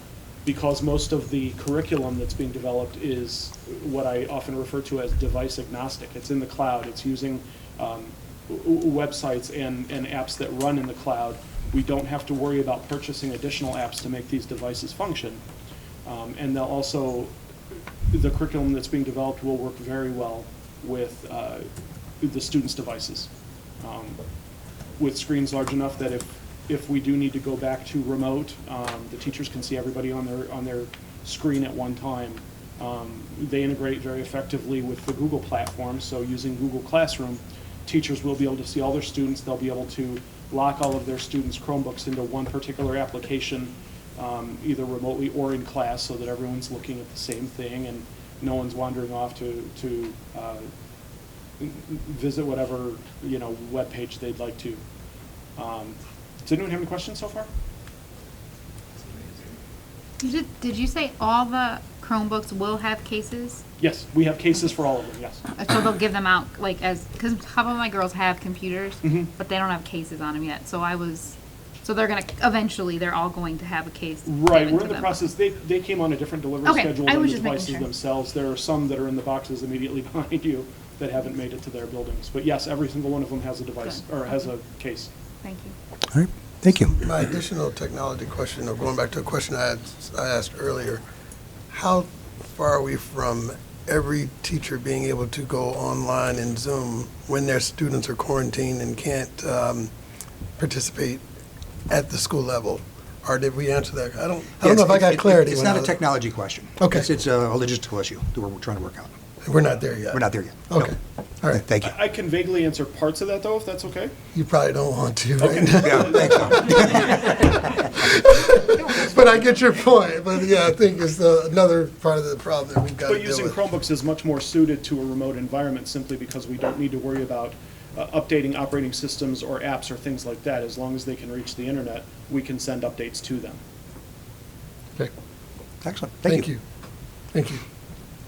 Because most of the curriculum that's being developed is what I often refer to as device agnostic. It's in the cloud, it's using um, w- w- websites and, and apps that run in the cloud. We don't have to worry about purchasing additional apps to make these devices function. Um, And they'll also, the curriculum that's being developed will work very well with uh, the students' devices, um, with screens large enough that if, if we do need to go back to remote, um, the teachers can see everybody on their, on their screen at one time. Um, They integrate very effectively with the Google platform, so using Google Classroom, teachers will be able to see all their students, they'll be able to lock all of their students' Chromebooks into one particular application, um, either remotely or in class, so that everyone's looking at the same thing and no one's wandering off to, to uh, visit whatever, you know, webpage they'd like to. Um, Does anyone have any questions so far? You did, did you say all the Chromebooks will have cases? Yes, we have cases for all of them, yes. Uh, So they'll give them out like as, because a couple of my girls have computers, Mhm. but they don't have cases on them yet. So I was, so they're gonna, eventually, they're all going to have a case. Right, given we're to in the them. process, they, they came on a different delivery Okay, schedule I than the was just making devices sure. themselves. There are some that are in the boxes immediately behind you that haven't made it to their buildings. But yes, every single one of them has a device, Good. or has a case. Thank you. All right, thank you. My additional technology question, or going back to a question I had, I asked earlier, how far are we from every teacher being able to go online and Zoom when their students are quarantined and can't um, participate at the school level? Or did we answer that? I don't, I don't know if I Yes, it- got it- clarity. It's when not I a was- technology question. Okay. It's, it's a logistical issue that we're trying to work out. We're not there yet. We're not there yet. No. Okay, all right. Thank you. I I can vaguely answer parts of that, though, if that's okay? You probably don't want to, right? Yeah, thanks. But I get your point, but yeah, I think it's the- another part of the problem that we've got to But deal with. using Chromebooks is much more suited to a remote environment simply because we don't need to worry about uh, updating operating systems or apps or things like that. As long as they can reach the internet, we can send updates to them. Okay. Excellent, Thank you. Thank you.